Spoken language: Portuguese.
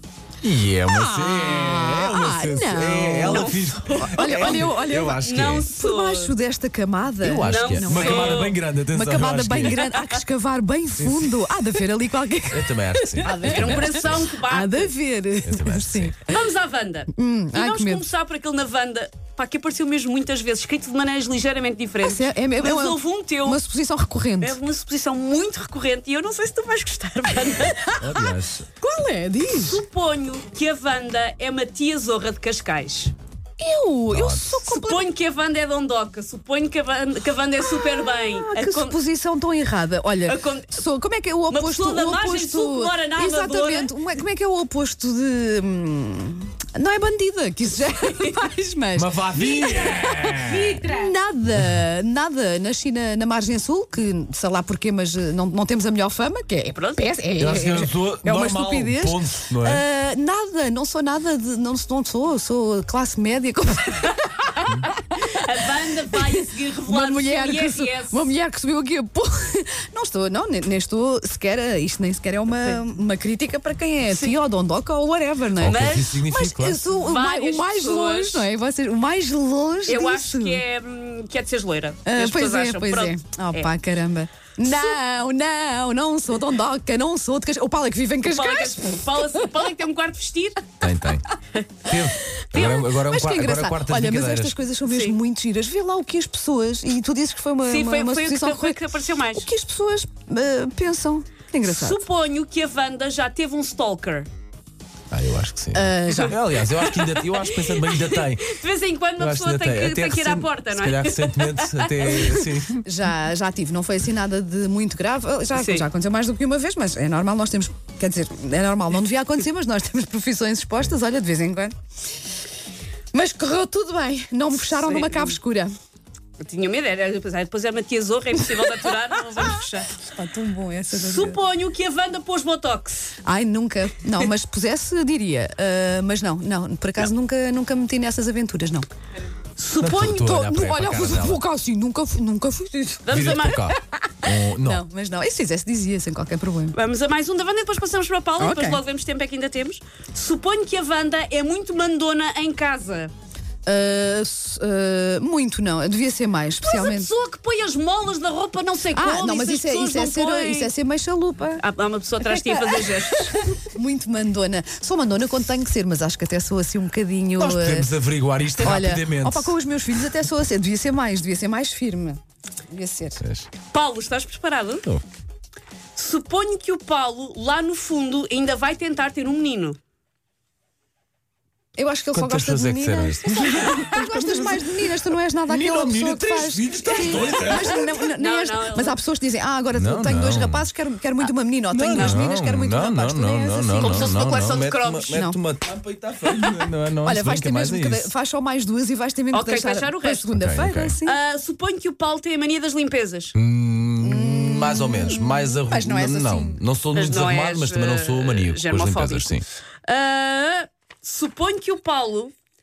E é uma cena. é uma ah, sensa- não. é, ela fez. Olha, olha, eu- olha, eu- Eu acho que não é. Por sou. baixo desta camada. Eu acho Não que é. Uma sou. camada bem grande, atenção. Uma eu camada acho que bem é. grande. Há que escavar bem fundo. Há de haver ali qualquer coisa. Eu também acho que sim. é Era um coração que Há bate. de haver. também acho que Sim. Vamos à Wanda. e ai, vamos que medo. começar por aquele na Wanda, pá, que apareceu mesmo muitas vezes, escrito de maneiras ligeiramente diferentes. Sim, é- é- é mas uma- houve um teu. Uma suposição É recorrente. uma suposição muito recorrente e eu não sei se tu vais gostar, Wanda. Aliás, Qual é? Diz. Suponho que a Wanda é uma tia zorra de Cascais. Eu, eu sou completamente. Suponho que a Wanda é dondoca. Suponho que a Wanda, que a Wanda é super bem. Ah, que Acon- suposição tão errada. Olha, Acon- sou, como é que é o oposto? pessoa da o margem oposto sul que mora na Exatamente. Uma- Como é que é o oposto de. hum, não é bandida, que isso já é mais, mas. uma vadia! Nada, nada. Nasci na, na margem sul, que sei lá porquê, mas eh, não, não temos a melhor fama, que é Pronto. péssimo, é, Eu acho que eu é- sou é uma normal, estupidez. ponto, não é? Ah, nada, não sou nada, de, não, não sou, sou classe média. como- A Wanda vai a seguir revelar Uma mulher, o seu que, su- IRS. uma mulher que subiu aqui a pô. Não estou, não, nem, nem estou sequer. a- Isto nem sequer é uma, uma crítica para quem é tio ou dondoca ou whatever, não é? O que é Mas- que isso significa? Mas claro. eu sou o mai- Várias o mais pessoas- longe, não é? Vocês, o mais longe Eu disso. acho que é, hum, que é de ser loira. Ah, As pois pessoas é, acham. pois é. Pronto. Oh, É. pá, caramba. Não, não, não sou dondoca, não sou de Cascais. O Paulo é que vive em Fala Cascais. Ah, que, fala, fala que tem um quarto de vestir. Tem, tem. Teve. Agora, agora, é um mas que qua- agora engraçado. é quartas Olha, mas brincadeiras. estas coisas são mesmo Sim. muito giras. Vê lá o que as pessoas. E tu dizes que foi uma, Sim, uma, foi, uma foi o que, suposição foi o que correta. apareceu mais. O que as pessoas ah, pensam. É engraçado. Suponho que a Wanda já teve um stalker. Ah, eu acho que sim. Ah, já. Aliás, eu acho que ainda, eu acho que pensando bem, ainda tem. De vez em quando uma Eu acho pessoa ainda tem que, Até tem que ir à recente- porta, não Se é? calhar recentemente, até assim. Já, já tive, não foi assim nada de muito grave. Ah, Já, Sim. já aconteceu mais do que uma vez, mas é normal, nós temos. Quer dizer, é normal, não devia acontecer, mas nós temos profissões expostas, olha, de vez em quando. Mas correu tudo bem, não me fecharam Sim. numa cave escura. Eu tinha uma ideia, depois, ah, depois é uma tia zorra, é impossível de aturar, não vamos fechar. Pá, tão bom essa Suponho que a Wanda pôs botox. Ai, nunca. Não, mas se pusesse, diria. Ah, mas não, não, por acaso Nunca, nunca me meti nessas aventuras, não. Suponho. Estou a Tô- olhar para- olha, para a cara vou dela. colocar assim, nunca, fu- nunca fui disso. Vamos a Vira-te mais. para cá. Um, não. Não, mas não. E se fizesse, dizia, sem qualquer problema. Vamos a mais um da Wanda e depois passamos para a Paula e Ok. depois logo vemos que tempo é que ainda temos. Suponho que a Wanda é muito mandona em casa. Ah, s- ah, muito não, devia ser mais, Mas a especialmente. pessoa que põe as molas da roupa não sei como. Ah, não, mas as isso é, pessoas isso é não ser, põem. isso é ser meio chalupa. Há há uma pessoa atrás de ti a fazer gestos. Muito mandona. Sou mandona quando tenho que ser, mas acho que até sou assim um bocadinho. Nós ah, podemos averiguar isto Olha, rapidamente. opa, com os meus filhos até sou assim. Devia ser mais, devia ser mais firme. Devia ser. Paulo, estás preparado? Estou. Suponho que o Paulo, lá no fundo, ainda vai tentar ter um menino. Eu acho que ele Quantas só pessoas gosta é de que disseram meninas. isto? Tu gostas mais de meninas, tu não és nada Menino aquela ou pessoa menina, que três faz. filhos, estás Sim. doida? Mas, não, não, Ah. nem Não, és- não, mas há pessoas que dizem, ah, agora Não, tenho dois não. rapazes, quero, quero muito uma menina, ou tenho duas meninas, quero muito um não, rapaz. não, tu não, nem és não, assim. não, Como não, se fosse não, uma coleção não, de mete cromos. Uma, mete Não. uma tampa e está feio. Não, não, Olha, se vais ter brinca mais mesmo a que isso. de- faz só mais duas e vais ter mesmo Ok, que deixar, deixar o para resto. segunda-feira, Ok, ok. sim. Ah, suponho que o Paulo tem a mania das limpezas. Hum, Mais ou menos, mais arrumado. mas não és assim. não, não sou Mas muito não desarrumado, és, mas também não sou eh, maníaco. com as germofóbico. limpezas, sim. Ah, suponho que o Paulo